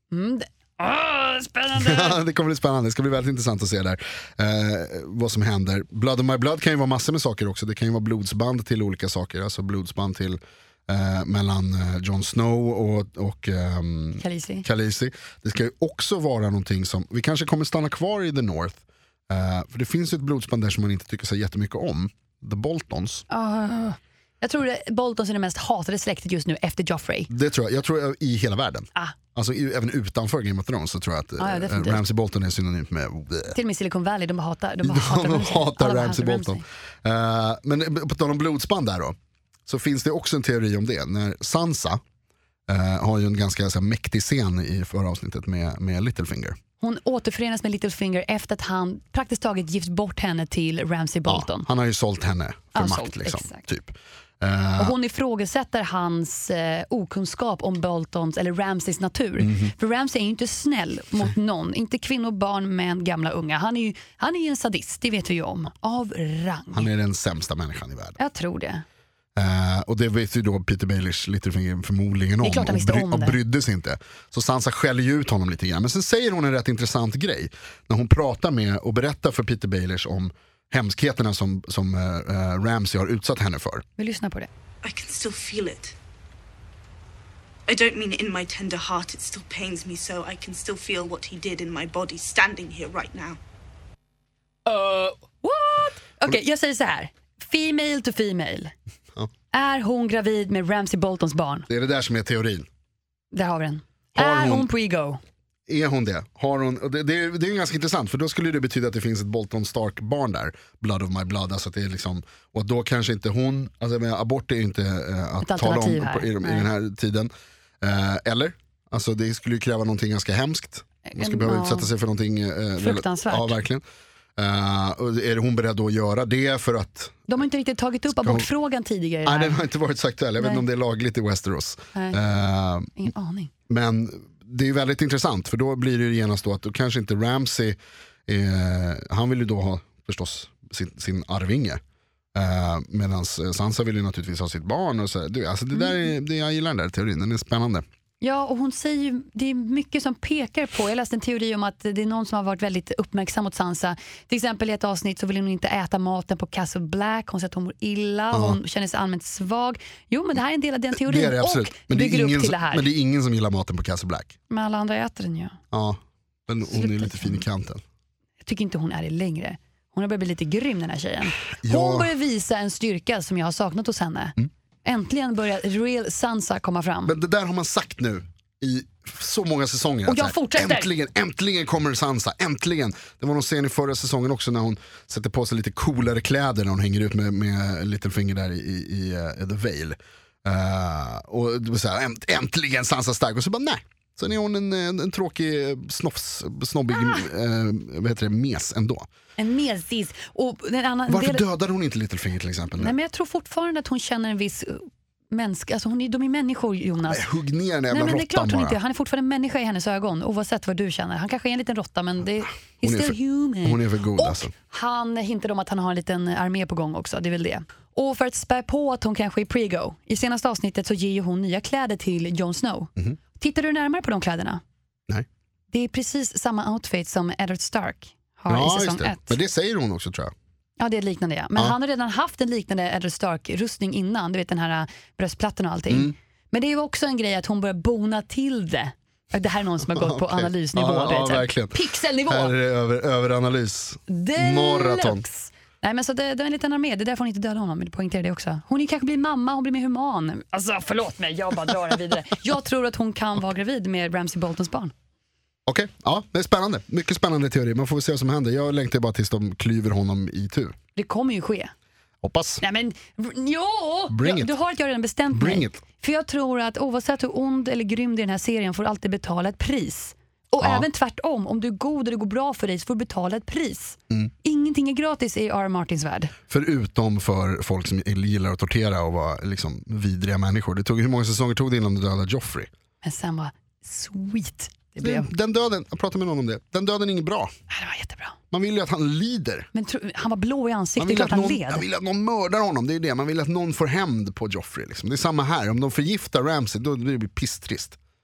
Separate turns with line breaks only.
Mm. det- Ah, spännande!
det kommer bli spännande, det ska bli väldigt intressant att se där eh, vad som händer. Blood of my blood kan ju vara massor med saker också. Det kan ju vara blodsband till olika saker, alltså blodsband till eh, mellan eh, Jon Snow och, och ehm,
Khaleesi.
Khaleesi. Det ska ju också vara någonting som, vi kanske kommer stanna kvar i The North, eh, för det finns ju ett blodsband där som man inte tycker så jättemycket om, The Boltons.
Ah. Jag tror det- Boltons är det mest hatade släktet just nu efter Joffrey.
Det tror jag, jag tror jag, i hela världen.
Ah.
Alltså i, även utanför Game of Thrones så tror jag att
Ja, ja,
eh,
definitivt.
Ramsay Bolton är synonymt med
Till och med Silicon Valley, de bara hatar, de bara hatar,
De
Ja,
hatar
de bara
Ramsay Bolton. Eh, men på tal om blodsband där då, så finns det också en teori om det. När Sansa eh, har ju en ganska så här, mäktig scen i förra avsnittet med, med Littlefinger.
Hon återförenas med Littlefinger efter att han praktiskt taget gift bort henne till Ramsay Bolton.
Ja, han har ju sålt henne för
Ja,
makt.
sålt,
liksom,
exakt.
typ. Eh,
Och hon ifrågasätter hans eh, okunskap om Boltons eller Ramsays natur.
Mhm.
För Ramsay är ju inte snäll mot någon. Inte kvinnor, barn, män, gamla, unga. Han är ju han är ju en sadist, det vet vi ju om. Av rang.
han är den sämsta människan i världen.
Jag tror det.
Eh, och det vet ju då Peter Baelish Littlefinger förmodligen om.
är klart han
och,
visste
bry-
om
och
det.
brydde sig inte. Så Sansa skäller ju ut honom lite grann. Men sen säger hon en rätt intressant grej. När hon pratar med och berättar för Peter Baelish om hemskheterna som, som eh, eh, Ramsay har utsatt henne för.
Vi lyssnar på det.
I can still feel it. I don't mean it in my tender heart, it still pains me so. I can still feel what he did in my body standing here right now.
What? Okej, jag säger så här. Female to female.
Ja.
Är hon gravid med Ramsay Boltons barn?
Det är det där som är teorin.
Där har vi den.
Har
är hon,
hon-
prego?
Är hon det? Har hon, och det, det, är- det är ju ganska intressant för då skulle ju det betyda att det finns ett Bolton Stark-barn där. Blood of my blood. Alltså att det är liksom, och då kanske inte hon, alltså jag menar, abort är ju inte eh,
Ett
att tala om
alternativ här.
på, i, de- i
Nej.
den här tiden. Eh, eller? Alltså det skulle ju kräva någonting ganska hemskt. Man skulle
En-
behöva
ja.
utsätta sig för någonting. Eh, rela-
Fruktansvärt.
Ja, verkligen. Eh, och är hon beredd då att göra det för att
De har inte riktigt tagit upp abortfrågan tidigare.
Nej,
Nej.
den har inte varit så aktuell. Jag vet
Nej.
inte om det är lagligt i Westeros.
Nej.
Eh,
Ingen aning.
men det är väldigt intressant för då blir det ju genast då att då kanske inte Ramsey, eh, han vill ju då ha förstås sin, sin arvinge. Eh, Medan Sansa vill ju naturligtvis ha sitt barn. Och så, här. du, alltså det där är, det, jag gillar den där teorin, den är spännande.
Ja, och hon säger ju, det är mycket som pekar på, jag läste en teori om att det är någon som har varit väldigt uppmärksam mot Sansa. Till exempel i ett avsnitt så vill hon inte äta maten på Castle Black, hon säger att hon mår illa, hon känner sig allmänt svag. Jo men det här är en del av den teorin
Det är det absolut.
och
Men det är,
bygger
ingen
upp till det
som,
här. Men,
men det är ingen som gillar maten på Castle Black.
alla andra äter den ju.
Ja, men hon är ju
Sluta.
lite fin i kanten.
Jag tycker inte hon är det längre. Hon har börjat bli lite grym den här tjejen. Hon
Ja. Mm.
börjar visa en styrka som jag har saknat hos henne. Äntligen börjar real Sansa komma fram.
Men det där har man sagt nu i så många säsonger.
Och
Att
jag
så här,
fortsätter.
Äntligen, äntligen kommer Sansa, äntligen. Det var någon scen i förra säsongen också när hon sätter på sig lite coolare kläder när hon hänger ut med, med Littlefinger där i, i eh, The Veil. Eh, och det var så här, änt, äntligen Sansa stark och så bara nej. Sen är hon en, en, en tråkig eh, snofs, snobbig
Ah.
eh, vad heter det, mes ändå.
En mesis. Och en annan
Varför
del...
dödar hon inte Littlefinger till exempel? nu?
Nej, men jag tror fortfarande att hon känner en viss eh, mänsk... Alltså hon är, de är människor, Jonas.
Hugg ner den
Nej,
jävla
men det är
råttan
klart hon inte
bara.
är. Han är fortfarande en människa i hennes ögon, oavsett vad du känner. Han kanske är en liten råtta, men det, he's
är
still
för-
human.
hon är för god,
och
alltså.
han hintar om att han har en liten armé på gång också, det är väl det. Och för att spä på att hon kanske är prego. I senaste avsnittet så ger ju hon nya kläder till Jon Snow.
Mhm.
Tittar du närmare på de kläderna?
Nej.
Det är precis samma outfit som Eddard Stark har i
Ja,
säsong
just det.
ett.
Men det säger hon också tror jag.
Ja, det är ett liknande ja. Men
Ja.
han har redan haft en liknande Eddard Stark-rustning innan, du vet den här äh, bröstplattan och allting.
Mm.
Men det är ju också en grej att hon börjar bona till det. Det här är någon som har gått på
Okej.
analysnivå.
Ja,
du vet,
ja,
så här,
verkligen.
Pixelnivå!
Här är det över, överanalys.
Deluxe.
Maraton.
Nej men så det, det är en liten armé, det är därför hon inte dödar honom. Men poängterar det också. Hon är- kanske blir mamma, hon blir mer human. Alltså förlåt mig, jag bara drar den vidare. Jag tror att hon kan vara gravid med Ramsey Boltons barn.
Okej, ja, det är spännande. Mycket spännande teori. Man får väl se vad som händer. Jag längtar bara tills de klyver honom i tu.
Det kommer ju ske.
Hoppas.
Nej men, jo!
Bring
du,
it.
du har att jag redan bestämt
Bring
mig.
it.
För jag tror att oavsett hur ond eller grym du är i den här serien får du alltid betala ett pris. Och
Ja.
även tvärtom, om du är god och det går bra för dig så får du betala ett pris.
Mm.
Ingenting är gratis i R. Martins värld.
Förutom för folk som gillar att tortera och vara liksom, vidriga människor. Det tog, hur många säsonger tog det innan du dödade Joffrey?
Men sen var sweet det blev.
Den, den döden, jag pratade med någon om det, den döden är inget bra.
Nej, Det var jättebra.
Man vill ju att han lider.
Men tro, han var blå i
Man
ansiktet, det är
vill,
klart
att
han
någon,
led.
man vill att någon mördar honom, det är det. Man vill att någon får hämnd på Joffrey. Liksom. Det är samma här, om de förgiftar Ramsay då blir det pisstrist.